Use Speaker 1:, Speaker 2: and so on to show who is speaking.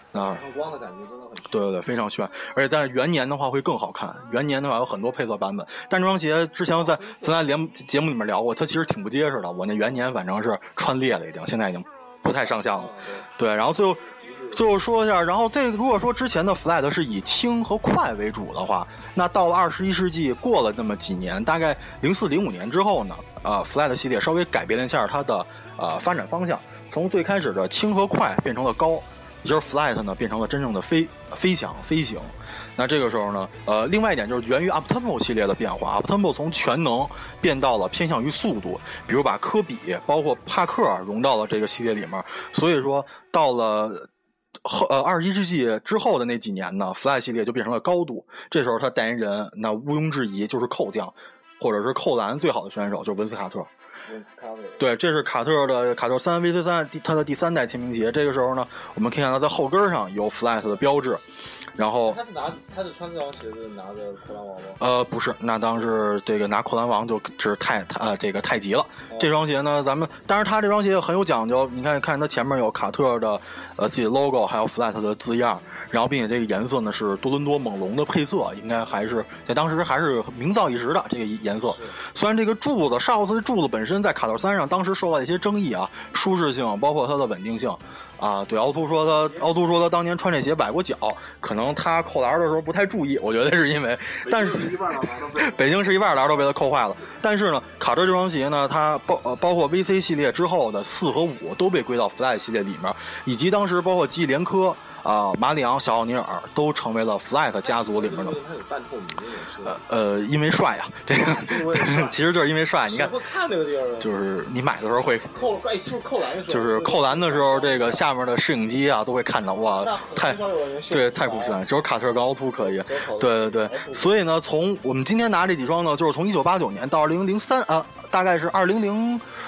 Speaker 1: 啊，
Speaker 2: 光的感觉真的很
Speaker 1: 对对对，非常炫，而且在元年的话会更好看。元年的话有很多配色版本，但这双鞋之前在咱在连节目里面聊过，它其实挺不结实的。我那元年反正是穿裂了，已经现在已经不太上相了。对，然后最后最后说一下，然后这如果说之前的 Flat 是以轻和快为主的话，那到了二十一世纪过了那么几年，大概零四零五年之后呢，呃，Flat 系列稍微改变了一下它的呃发展方向，从最开始的轻和快变成了高。也就是 flight 呢变成了真正的飞飞翔飞行，那这个时候呢，呃，另外一点就是源于 uptempo 系列的变化，uptempo 从全能变到了偏向于速度，比如把科比包括帕克融到了这个系列里面，所以说到了后呃二十一世纪之后的那几年呢，fly 系列就变成了高度，这时候他代言人那毋庸置疑就是扣将，或者是扣篮最好的选手就是文斯卡特。对，这是卡特的卡特三 VC 三，它的第三代签名鞋。这个时候呢，我们可以看到在后跟上有 Flat 的标志。然后
Speaker 2: 他是拿他是穿这双鞋子拿着扣篮王吗？
Speaker 1: 呃，不是，那当时这个拿扣篮王就是太呃这个太极了。这双鞋呢，咱们但是他这双鞋很有讲究，你看看它前面有卡特的呃自己 logo，还有 Flat 的字样。然后，并且这个颜色呢是多伦多猛龙的配色，应该还是在当时还是名噪一时的这个颜色。虽然这个柱子，沙奥斯的柱子本身在卡特三上当时受到一些争议啊，舒适性包括它的稳定性啊。对，凹凸说他凹凸说他当年穿这鞋崴过脚，可能他扣篮的时候不太注意，我觉得是因为。但是北京是一半篮都被他扣坏了。但是呢，卡特这双鞋呢，它包呃包括 VC 系列之后的四和五都被归到 Fly 系列里面，以及当时包括基连科。啊，马里昂、小奥尼尔都成为了 Flat 家族里面的。呃呃，因为帅啊，这个 其实就是因为帅。你看，
Speaker 2: 看那个地方，
Speaker 1: 就是你买的时候会
Speaker 2: 扣，就是扣篮的时候，
Speaker 1: 就是扣篮的时候，这个下面的摄影机啊都会看到，哇，太对，太酷炫，只有卡特跟凹凸可以。对对对，所以呢，从我们今天拿这几双呢，就是从一九八九年到二零零三啊，大概是二零零。